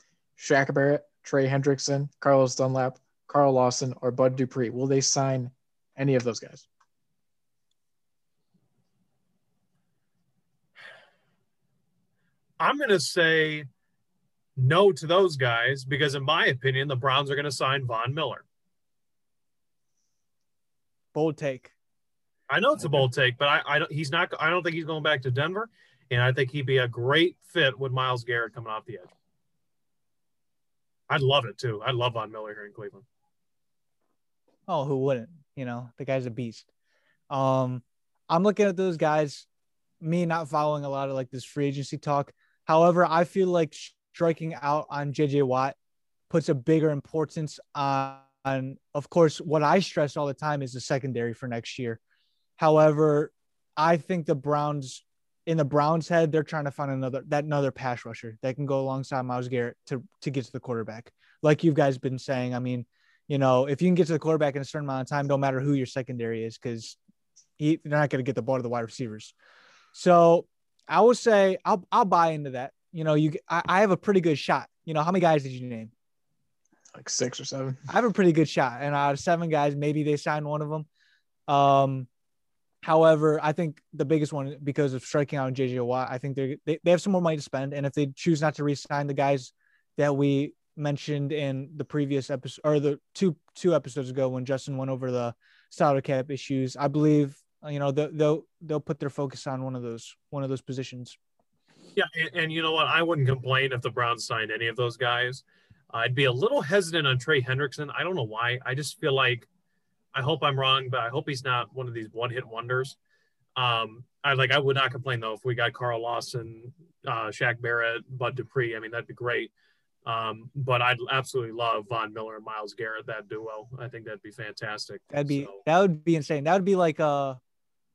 Shaq Barrett, Trey Hendrickson, Carlos Dunlap, Carl Lawson, or Bud Dupree? Will they sign any of those guys? I'm going to say no to those guys because, in my opinion, the Browns are going to sign Von Miller. Bold take. I know it's a bold take, but I, I don't, he's not. I don't think he's going back to Denver, and I think he'd be a great fit with Myles Garrett coming off the edge. I'd love it too. I love Von Miller here in Cleveland. Oh, who wouldn't? You know, the guy's a beast. Um, I'm looking at those guys. Me not following a lot of like this free agency talk. However, I feel like striking out on JJ Watt puts a bigger importance on, on, of course, what I stress all the time is the secondary for next year. However, I think the Browns, in the Browns' head, they're trying to find another that another pass rusher that can go alongside Myles Garrett to to get to the quarterback. Like you guys been saying, I mean, you know, if you can get to the quarterback in a certain amount of time, don't matter who your secondary is, because they're not going to get the ball to the wide receivers. So I would say I'll I'll buy into that. You know, you I, I have a pretty good shot. You know, how many guys did you name? Like six or seven? I have a pretty good shot, and out of seven guys, maybe they sign one of them. Um, however, I think the biggest one because of striking out JJ Watt, I think they they they have some more money to spend, and if they choose not to re-sign the guys that we mentioned in the previous episode or the two two episodes ago when Justin went over the salary cap issues, I believe you know they'll they'll, they'll put their focus on one of those one of those positions. Yeah, and, and you know what? I wouldn't complain if the Browns signed any of those guys. I'd be a little hesitant on Trey Hendrickson. I don't know why. I just feel like I hope I'm wrong, but I hope he's not one of these one-hit wonders. Um, I like I would not complain though if we got Carl Lawson, uh, Shaq Barrett, Bud Dupree. I mean, that'd be great. Um, but I'd absolutely love Von Miller and Myles Garrett that duo. I think that'd be fantastic. That'd be So, that would be insane. That would be like a